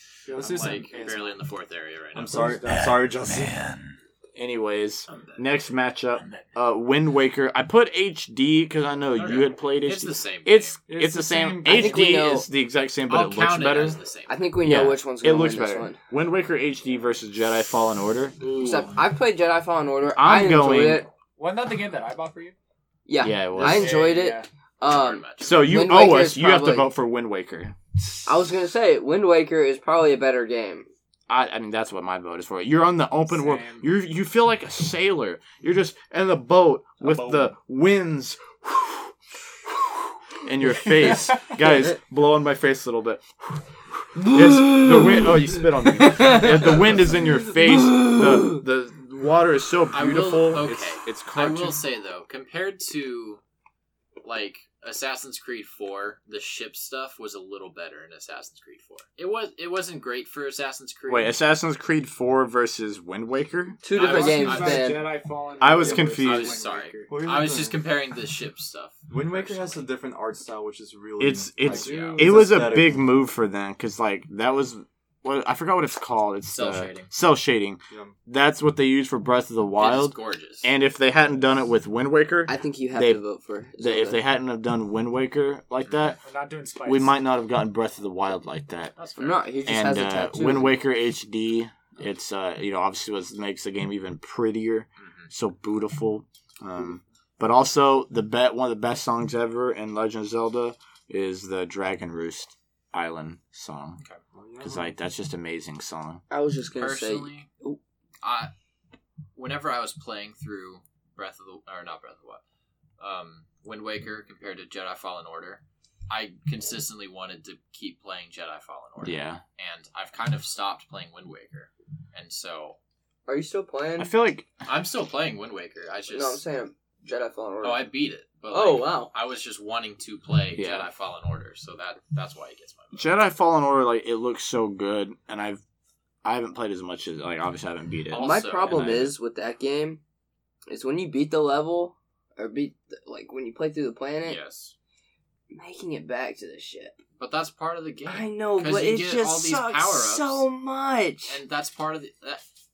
I'm let's do some like barely in the fourth area right now. I'm sorry. I'm sorry, Justin. Anyways, I'm dead. next matchup, uh, Wind Waker. I put HD because I know Okay. you had played It's HD. the same. It's game. it's, the same. game. I think we HD know- is the exact same, but I'll it looks count better. it as the same. I think we know Yeah. which one's It gonna looks win better. this one. Wind Waker HD versus Jedi Fallen Order. Except I've played Jedi Fallen Order. I'm I enjoyed going- it. Wasn't that the game that I bought for you? Yeah. Yeah, it was. I enjoyed it. Yeah. Um, So you Wind owe Waker us. is You have to probably- vote for Wind Waker. I was gonna say Wind Waker is probably a better game. I, I mean, that's what my vote is for. You're on the open world. Same. You you feel like a sailor. You're just in the boat with boat. the winds in your face, guys. Blow on my face a little bit. Yes, the wind. Oh, you spit on me. Yeah, the wind is in your face. The the water is so I will- beautiful. okay. It's it's I cartoon. will say though, compared to like Assassin's Creed 4, the ship stuff was a little better in Assassin's Creed 4. It was it wasn't great for Assassin's Creed. Wait, Assassin's Creed Four versus Wind Waker. Two I different was games, confused. man. Jedi Fallen I was Order confused. versus I was Wind sorry. Waker. What are you I was doing? just comparing the ship stuff. Wind Waker has a different art style, which is really. It's it's Like, yeah. it was a aesthetic. big move for them because like that was what I forgot what it's called. It's Cell uh, shading. Cell shading. Yeah. That's what they used for Breath of the It's Wild. gorgeous. And if they hadn't done it with Wind Waker, I think you have They- to vote for. they, if Zelda. they hadn't have done Wind Waker like that, We're not doing spice. we might not have gotten Breath of the Wild like that. that's fair. I'm not. He just And has a uh, tattoo. Wind Waker HD, it's uh you know obviously was makes the game even prettier, Mm-hmm. Mhm. so beautiful. Um, but also the bet one of the best songs ever in Legend of Zelda is the Dragon Roost Island song. oh, Cause like that's just amazing song. I was just gonna oh. Personally, Ooh. I whenever I was playing through Breath of the or not Breath of the Wild, um, Wind Waker compared to Jedi Fallen Order, I consistently wanted to keep playing Jedi Fallen Order. Yeah, and I've kind of stopped playing Wind Waker, and so say, are you still playing? I feel like I'm still playing Wind Waker. I just no, I'm saying Jedi Fallen Order. oh, I beat it. But Oh, like, wow. I was just wanting to play Yeah. Jedi Fallen Order, so that that's why it gets my vote. Jedi Fallen Order like it looks so good, and I've I haven't played as much as like obviously I haven't beat it. Also, My problem and I- is with that game is when you beat the level or beat the, like when you play through the planet, Yes, making it back to the ship. but that's part of the game. I know, 'Cause but you it get just all these sucks power-ups. so much. and that's part of the that,